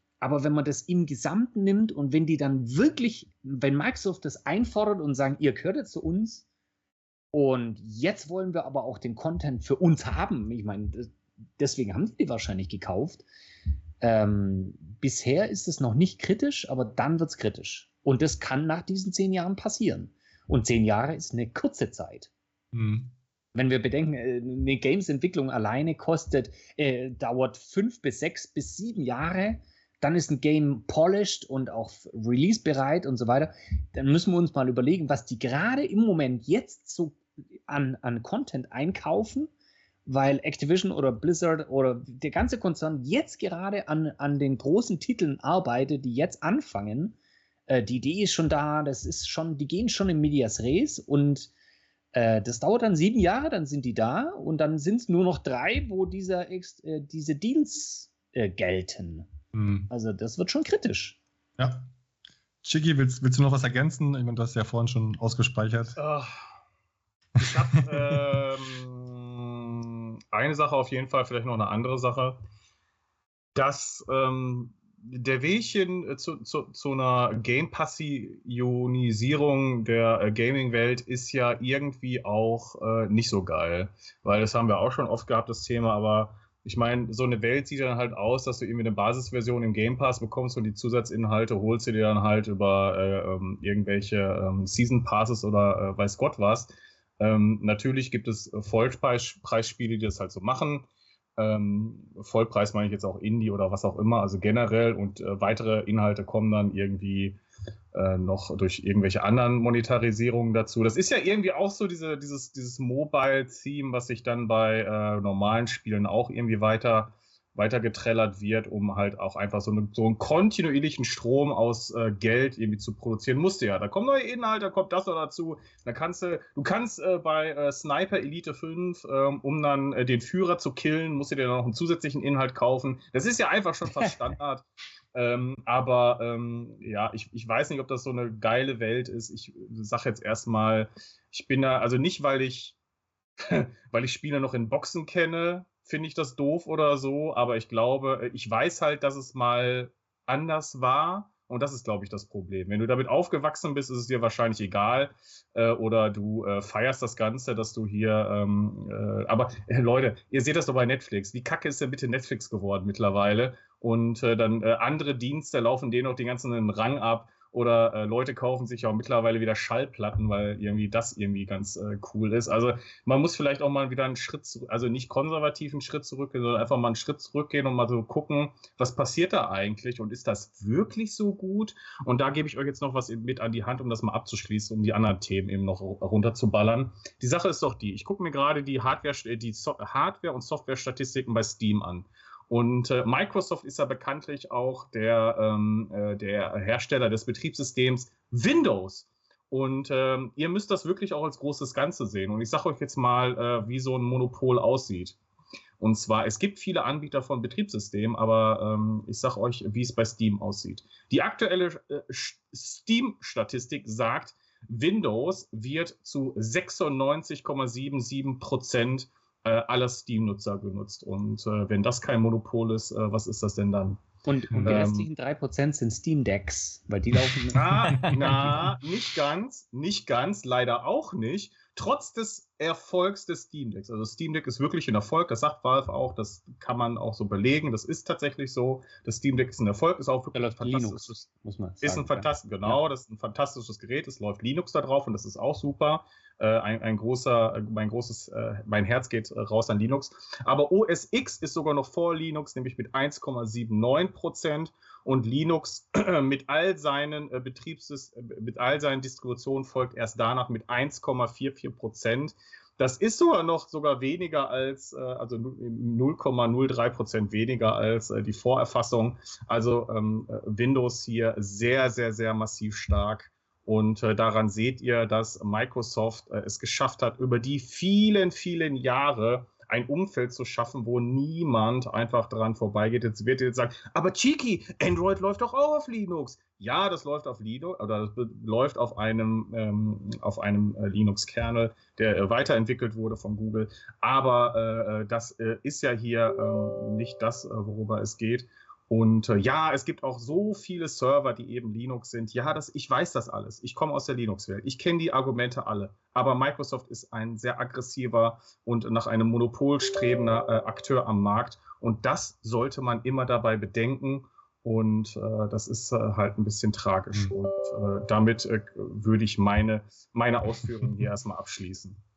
Aber wenn man das im Gesamten nimmt und wenn die dann wirklich, wenn Microsoft das einfordert und sagen, ihr gehört jetzt zu uns und jetzt wollen wir aber auch den Content für uns haben, ich meine, deswegen haben sie die wahrscheinlich gekauft. Ähm, bisher ist es noch nicht kritisch, aber dann wird es kritisch. Und das kann nach diesen zehn Jahren passieren. Und zehn Jahre ist eine kurze Zeit. Mhm. Wenn wir bedenken, äh, eine Games-Entwicklung alleine kostet, äh, dauert fünf bis sechs bis sieben Jahre, dann ist ein Game polished und auch release-bereit und so weiter, dann müssen wir uns mal überlegen, was die gerade im Moment jetzt so an, an Content einkaufen, weil Activision oder Blizzard oder der ganze Konzern jetzt gerade an, an den großen Titeln arbeitet, die jetzt anfangen. Äh, die Idee ist schon da, das ist schon, die gehen schon in Medias Res und äh, das dauert dann sieben Jahre, dann sind die da und dann sind es nur noch drei, wo dieser, äh, diese Deals äh, gelten. Mhm. Also das wird schon kritisch. Ja. Chigi, willst, willst du noch was ergänzen? Ich meine, du hast ja vorhin schon ausgespeichert. Oh, ich habe ähm, eine Sache auf jeden Fall, vielleicht noch eine andere Sache. Dass ähm, der Weg hin äh, zu, zu, zu einer Game-Passionisierung der äh, Gaming-Welt ist ja irgendwie auch äh, nicht so geil. Weil das haben wir auch schon oft gehabt, das Thema, aber ich meine, so eine Welt sieht dann halt aus, dass du irgendwie eine Basisversion im Game Pass bekommst und die Zusatzinhalte holst du dir dann halt über äh, ähm, irgendwelche ähm, Season Passes oder äh, weiß Gott was. Ähm, natürlich gibt es Vollpreisspiele, die das halt so machen. Ähm, Vollpreis meine ich jetzt auch Indie oder was auch immer, also generell und äh, weitere Inhalte kommen dann irgendwie äh, noch durch irgendwelche anderen Monetarisierungen dazu. Das ist ja irgendwie auch so diese, dieses, dieses Mobile-Theme, was sich dann bei äh, normalen Spielen auch irgendwie weiter weiter getrellert wird, um halt auch einfach so, eine, so einen kontinuierlichen Strom aus äh, Geld irgendwie zu produzieren. Musste ja. Da kommen neue Inhalte, da kommt das oder dazu. Da kannst du, du kannst äh, bei äh, Sniper Elite 5, ähm, um dann äh, den Führer zu killen, musst du dir dann noch einen zusätzlichen Inhalt kaufen. Das ist ja einfach schon fast Standard. ähm, aber ähm, ja, ich, ich weiß nicht, ob das so eine geile Welt ist. Ich sag jetzt erstmal, ich bin da, also nicht, weil ich, weil ich Spieler noch in Boxen kenne, finde ich das doof oder so, aber ich glaube, äh, ich weiß halt, dass es mal anders war. Und das ist, glaube ich, das Problem. Wenn du damit aufgewachsen bist, ist es dir wahrscheinlich egal. Äh, oder du äh, feierst das Ganze, dass du hier. Ähm, äh, aber äh, Leute, ihr seht das doch bei Netflix. Wie kacke ist denn bitte Netflix geworden mittlerweile? Und äh, dann andere Dienste laufen denen noch den ganzen Rang ab. Oder äh, Leute kaufen sich auch mittlerweile wieder Schallplatten, weil irgendwie das irgendwie ganz äh, cool ist. Also man muss vielleicht auch mal wieder einen Schritt zurück, also nicht konservativen Schritt zurückgehen, sondern einfach mal einen Schritt zurückgehen und mal so gucken, was passiert da eigentlich und ist das wirklich so gut? Und da gebe ich euch jetzt noch was mit an die Hand, um das mal abzuschließen, um die anderen Themen eben noch runterzuballern. Die Sache ist doch die, ich gucke mir gerade die Hardware, die so Hardware- und Software-Statistiken bei Steam an. Und äh, Microsoft ist ja bekanntlich auch der, ähm, äh, der Hersteller des Betriebssystems Windows. Und ähm, ihr müsst das wirklich auch als großes Ganze sehen. Und ich sage euch jetzt mal, äh, wie so ein Monopol aussieht. Und zwar, es gibt viele Anbieter von Betriebssystemen, aber ähm, ich sage euch, wie es bei Steam aussieht. Die aktuelle äh, Steam-Statistik sagt, Windows wird zu 96,77 Prozent äh, aller Steam-Nutzer genutzt. Und äh, wenn das kein Monopol ist, äh, was ist das denn dann? Und, und die ähm, restlichen 3% sind Steam-Decks, weil die laufen. Na, na, nicht ganz, nicht ganz, leider auch nicht. Trotz des Erfolgs des Steam Decks. Also Steam Deck ist wirklich ein Erfolg, das sagt Valve auch, das kann man auch so belegen. Das ist tatsächlich so. Das Steam Deck ist ein Erfolg, ist auch wirklich ein fantastisches, muss man sagen, ist ein fantastisches, ja. genau, das ist ein fantastisches Gerät. Es läuft Linux da drauf und das ist auch super. Äh, ein, ein, großer, mein großes, äh, mein Herz geht äh, raus an Linux. Aber OS X ist sogar noch vor Linux, nämlich mit 1,79 Prozent und Linux mit all seinen äh, Betriebssystemen, mit all seinen Distributionen folgt erst danach mit 1,44 Prozent. Das ist sogar noch sogar weniger als, also 0,03 Prozent weniger als die Vorerfassung. Also ähm, Windows hier sehr, sehr, sehr massiv stark. Und äh, daran seht ihr, dass Microsoft äh, es geschafft hat, über die vielen, vielen Jahre ein Umfeld zu schaffen, wo niemand einfach dran vorbeigeht. Jetzt wird ihr jetzt sagen, aber Cheeky, Android läuft doch auch auf Linux. Ja, das läuft auf Linux oder das läuft auf einem, ähm, auf einem äh, Linux-Kernel, der äh, weiterentwickelt wurde von Google. Aber äh, äh das äh, ist ja hier ähm, nicht das, worüber es geht. Und äh, ja, es gibt auch so viele Server, die eben Linux sind. Ja, das, ich weiß das alles. Ich komme aus der Linux-Welt. Ich kenne die Argumente alle. Aber Microsoft ist ein sehr aggressiver und nach einem Monopol strebender äh, Akteur am Markt. Und das sollte man immer dabei bedenken. Und äh, das ist äh, halt ein bisschen tragisch. Mhm. Und äh, damit äh, würde ich meine, meine Ausführungen hier erstmal abschließen.